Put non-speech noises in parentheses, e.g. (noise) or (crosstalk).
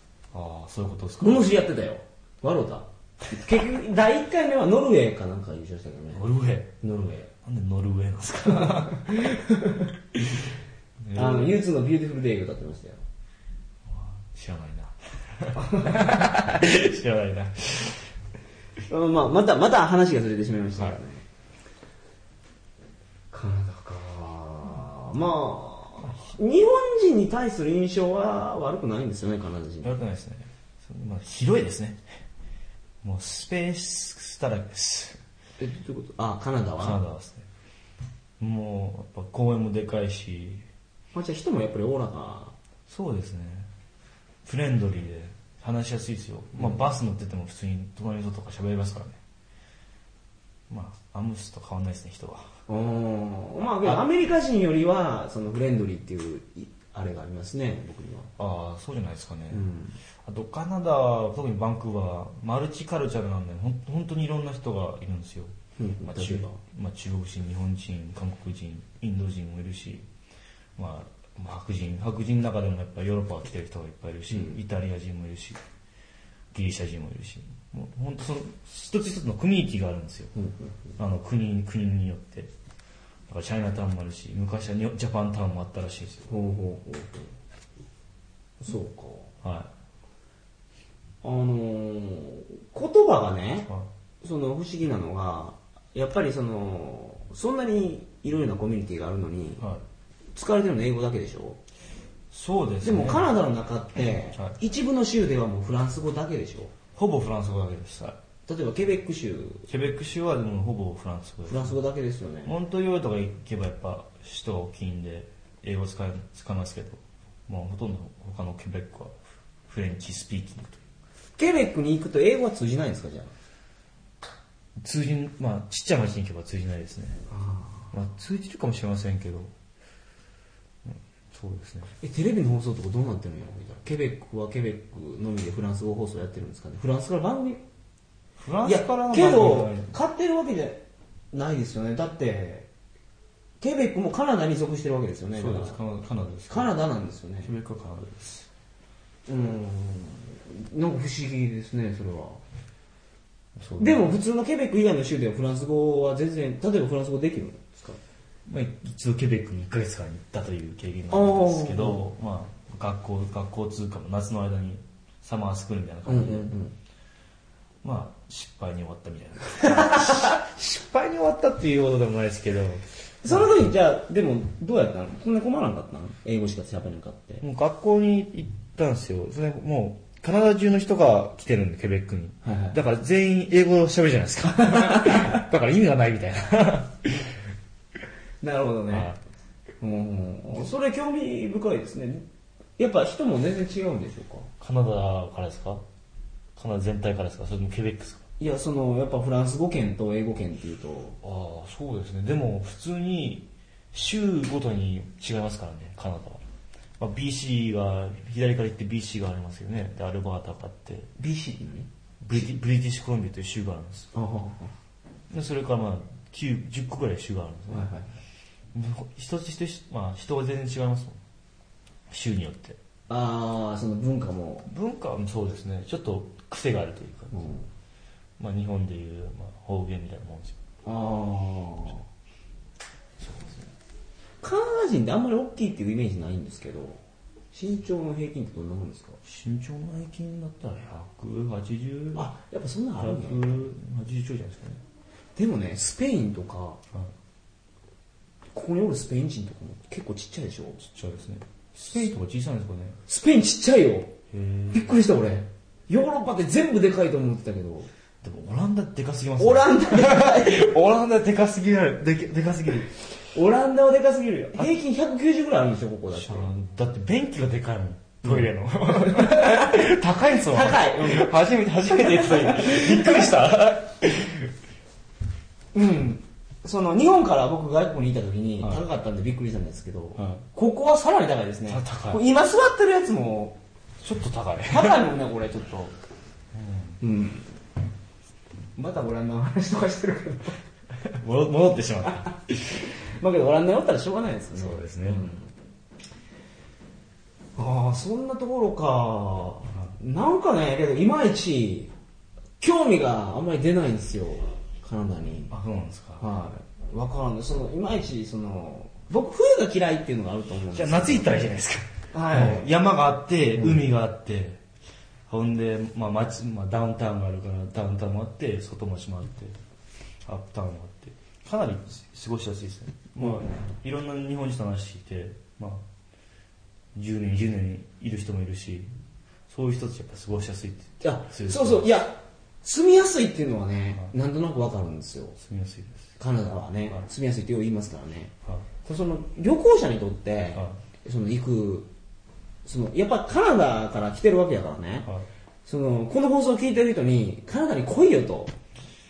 ああそういうことですかこのしやってたよ。笑うた。結局、第1回目はノルウェーかなんか優勝したけどね。ノルウェーノルウェー。なんでノルウェーなんです (laughs) かえあの、ユーツのビューティフルデイ歌ってましたよ。 (laughs) 知らないな (laughs) 知らないなうんまあ、また、また話がずれてしまいましたからね。はカナダか。まあ、日本人に対する印象は悪くないんですよね、カナダ人。悪くないですね。まあ、広いですね。もうスペースだらけです。え、どういうことあ、カナダカはナダはですね。もう、やっぱ公園もでかいし、まあ、じゃあ人もやっぱりオーラが。そうですね。フレンドリーで話しやすいですよ。まあ、バス乗ってても普通に隣の人とか喋りますからね。まあ、アムスと変わんないですね、人は。おーまあけど、あアメリカ人よりは、そのフレンドリーっていう、いあれがありますね、僕には。ああ、そうじゃないですかね。うん。あと、カナダは、特にバンクーバーは、マルチカルチャルなんで、ほん本当にいろんな人がいるんですよ。うんまあ、例え中ばまあ、中国人、日本人、韓国人、インド人もいるし、まあ、まあ白人、白人の中でもやっぱヨーロッパから来てる人がいっぱいいるし、うんイタリア人もいるし、ギリシャ人もいるし、もう本当その、一つ一つのコミュニティがあるんですよ。うんうんあの、国、国によって。だからチャイナタウンもあるし、昔はニョジャパンタウンもあったらしいですよ。ほうほうほうほう。そうか。はあのー言葉がねい。、はその不思議なのがやっぱりそのそんなにいろいろなコミュニティがあるのにい。はい、使われてるの英語だけでしょそうですでね。もカナダの中っては一部の州ではもうフランス語だけでしょほぼフランス語だけです。は例えばケベック州いケベック州はでもほぼフランス語です。フランス語だけですよねモントリオールとか行けばやっぱ人が大きいんで、英語使え使いますけど、まあほとんど他のケベックはフレンチスピーキングといケベックに行くと英語は通じないんですかじゃう。通じん、まあちっちゃい町に行けば通じないですね。あまあ通じるかもしれませんけど、うんそうですね。えテレビの放送とかどうなってるんやろケベックはケベックのみでフランス語放送やってるんですかねフランスから番組フランいやスからのけど番組は買ってるわけじゃないですよねだってケベックもカナダに属してるわけですよねそうだでかす、らカナカナダです。カナダなんですよねケベックはカナダです。うんなんか不思議ですねそれはそうでも普通のケベック以外の州ではフランス語は全然例えばフランス語できるんですかまあ、一度ケベックに1ヶ月間行ったという経験があるんですけど、まあ、学校、学校通過も夏の間にサマースクールみたいな感じで、んまあ、失敗に終わったみたいな。 (laughs) 失敗に終わったっていうことでもないですけど、その時じゃあでもどうやったのそんな困らなかったの英語しか喋れなかったもう学校に行ったんですよ。それもう、カナダ中の人が来てるんで、ケベックに。はいはいだから全員英語を喋るじゃないです (laughs) か。だから意味がないみたいな。なるほどはいうんそれ興味深いですねやっぱ人も全然違うんでしょうかカナダからですかカナダ全体からですかそれともケベックですかいやそのやっぱフランス語圏と英語圏っていうとああそうですねでも普通に州ごとに違いますからねカナダは、まあ、BC が左から行って BC がありますよねでアルバータがあって BC って何ブリティブリティッシュコロンビアという州があるんですあははでそれからまあ9 10個ぐらい州があるんですねはいはいもう一つ一つ、まあ、人は全然違いますもん州によってああその文化も、文化はそうですねちょっと癖があるというか、うんまあ、日本でいう、まあ、方言みたいなもんですよああカナダ人ってあんまり大きいっていうイメージないんですけど身長の平均ってどんなもんですか身長の平均だったら180あやっぱそんなんあるんだ180兆じゃないですかね。でもねスペインとかここにおるスペイン人とかも結構ちっちゃいでしょちっちゃいですね。スペインとか小さいんですかね。スペインちっちゃいよへびっくりした俺ヨーロッパって全部でかいと思ってたけどでもオランダでかすぎますねオランダでかい。オランダでかすぎる。でけでかすぎる。 (laughs) オランダはでかすぎるよ。平均190ぐらいあるんですよ、ここだって。だって便器がでかいもん。トイレ (laughs) の。高いんすもん。高い初めて、初めて行った時びっくりした。うん。その、日本から僕外国にいた時にはい高かったんでびっくりしたんですけど、はいここはさらに高いですねあ。高いこれ今座ってるやつも、ちょっと高い。高いもんね、これちょっと。うん。またオランダの話とかしてるけど。戻戻ってしまった。まあけどオランダにおったらしょうがないですよね。そうですねんああ、そんなところか。なんかね、けどいまいち、興味があんまり出ないんですよ、カナダに。あ、そうなんですか。はい。わからんね。その、いまいち、その、僕、冬が嫌いっていうのがあると思うんですじゃよあ夏行ったらいいじゃないですか。はいもう山があって、海があって、ほんで、まあ街、まあダウンタウンがあるから、ダウンタウンもあって、外町もあって、アップタウンもあって、かなり過ごしやすいですね。まあ、いろんな日本人と話してきて、まあ、10年、10年いる人もいるし、そういう人たちやっぱ過ごしやすいって、いや、そうそう、いや、住みやすいっていうのはね、なんとなくわかるんですよ。住みやすいです。カナダはねはい、住みやすいってよう言いますからね。はいその、旅行者にとっては、その、行く、その、やっぱカナダから来てるわけやからね、はいその、この放送を聞いてる人に、カナダに来いよと、